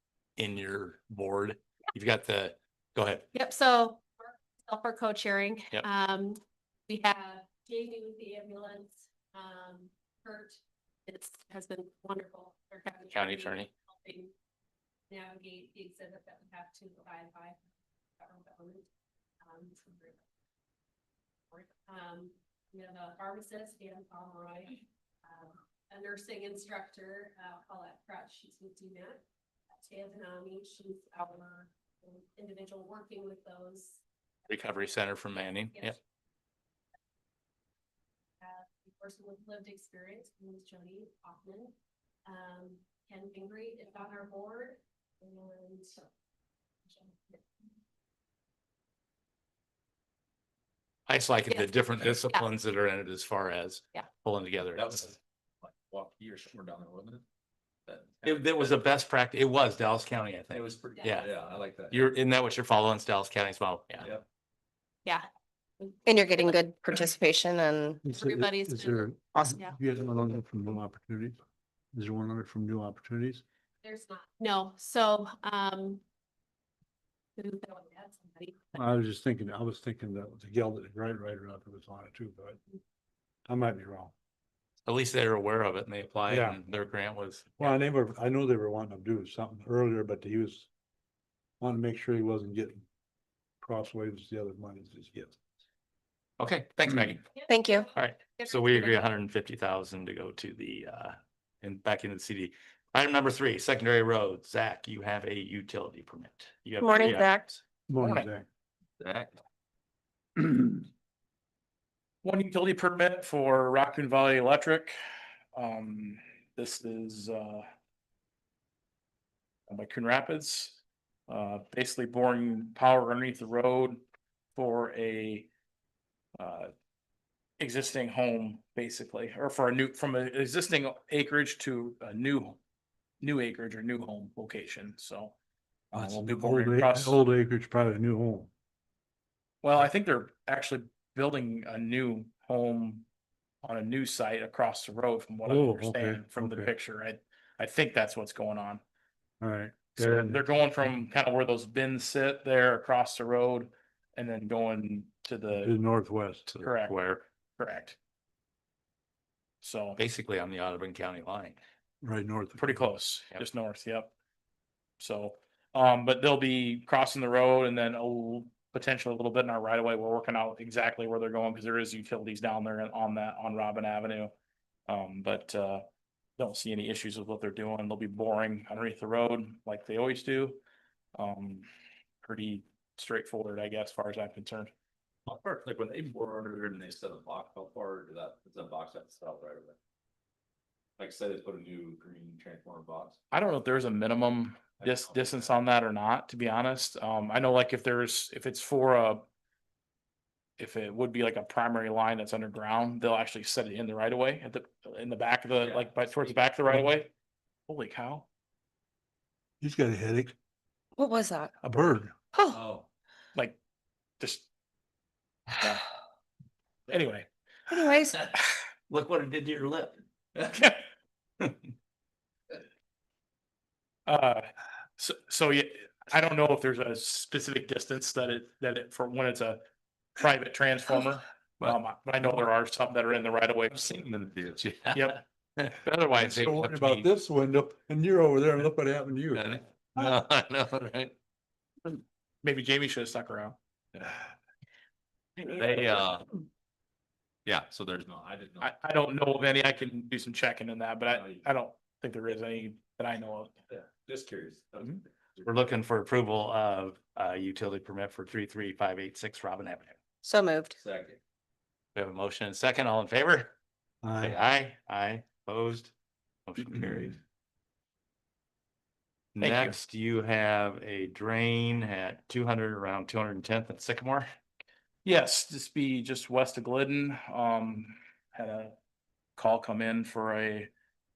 in your board? You've got the, go ahead. Yep, so myself for co-chairing. Yep. Um, we have Jamie with the ambulance, um, Kurt, it's, has been wonderful. our County attorney. Helping navigate the exhibit that we have to abide by. federal government, um, it's been great. Um, we have a pharmacist, Dan Pomeroy, um, a nursing instructor, uh, Paulette Crutch, she's with DMAT. Taya Zanami, she's our individual working with those. Recovery Center from Manning. Yep. Uh, the person with lived experience, her name is Jody Hoffman. Um, Ken Fingry is on our board and so. I just like the Yes. different disciplines that are in it as far as Yeah. pulling together. That was like walk years short down there, wasn't it? It, that was a best practice. It was Dallas County, I It think. was pretty. Yeah. Yeah, I like that. You're, isn't that what you're following? It's Dallas County's model. Yeah. Yep. Yeah, And you're getting good participation and Is there- Everybody's Is been- there, awesome. yeah. you guys have another from new opportunities? Is there one other from new opportunities? there's not. No, so, um. who- that would add somebody, but I was just thinking, I was thinking that the Geld that Right Rider out there was on it too, but I might be wrong. At least they were aware of it and they applied Yeah. and their grant was. Well, they were, I know they were wanting to do something earlier, but he was wanting to make sure he wasn't getting crossways with the other monies he's getting. Okay, thanks, Maggie. Thank you. All right. Good So we for agree you. hundred and fifty thousand to go to the uh, and back into the CD. Item number three, secondary roads. Zach, you have a utility permit. You have Morning, three Zach. items. Morning, Morning. Zach. Zach. One utility permit for Raccoon Valley Electric. Um, this is, uh, by Coon Rapids, uh, basically boring power underneath the road for a, uh, existing home, basically, or for a new, from an existing acreage to a new, new acreage or new home location, so. uh, That's we'll an be Old boring ac- across- old acreage, probably a new home. well, I think they're actually building a new home on a new site across the road from what I Oh, okay, understand from the okay. picture. I, I think that's what's going on. All right. So And- they're going from kind of where those bins sit there across the road and then going to The the, northwest. Correct. Where correct. So basically on the Audubon County line. Right north. of- pretty close, Yep. just north, yep. So, um, but they'll be crossing the road and then a l- potentially a little bit in our right of way. We're working out exactly where they're going because there is utilities down there and on that, on Robin Avenue. Um, but, uh, don't see any issues with what they're doing. They'll be boring underneath the road like they always do. Um, pretty straightforward, I guess, as far as I'm concerned. How far- Like when they bore under there and they set a box, how far did that, does that box have to sell right away? Like say they put a new green transformer box. I don't know if there's a minimum I don't dis- know. distance on that or not, to be honest. Um, I know like if there's, if it's for a. If it would be like a primary line that's underground, they'll actually set it in the right of way at the, in the back of the, Yeah. like by towards the back of the right of way. Mm-hmm. Holy cow, He's got a headache. What was that? A bird. Oh, Oh. like just. yeah. Anyway. anyways, Look what it did to your lip. Uh, so, so yeah, I don't know if there's a specific distance that it, that it, for when it's a private transformer. Well- Um, I- but I know there are some that are in the right of way. I've seen them do it. Yep. Otherwise. they So would worried have about been- this window and you're over there and look what happened to you. No, I know, right? Maybe Jamie should have stuck around. They, uh, Yeah, so there's no, I didn't know. I, I don't know of any. I can do some checking in that, but Oh, I, you- I don't think there is any that I know of. Yeah, Just curious. Mhm. we're looking for approval of a utility permit for three, three, five, eight, six Robin Avenue. so moved. Second. We have a motion and a second. All in favor? Say Aye. aye, aye, opposed, motion carried. you. Next, you have a drain at two hundred, around two hundred and tenth at Sycamore. Yes, this be just west of Glidden. Um, had a call come in for a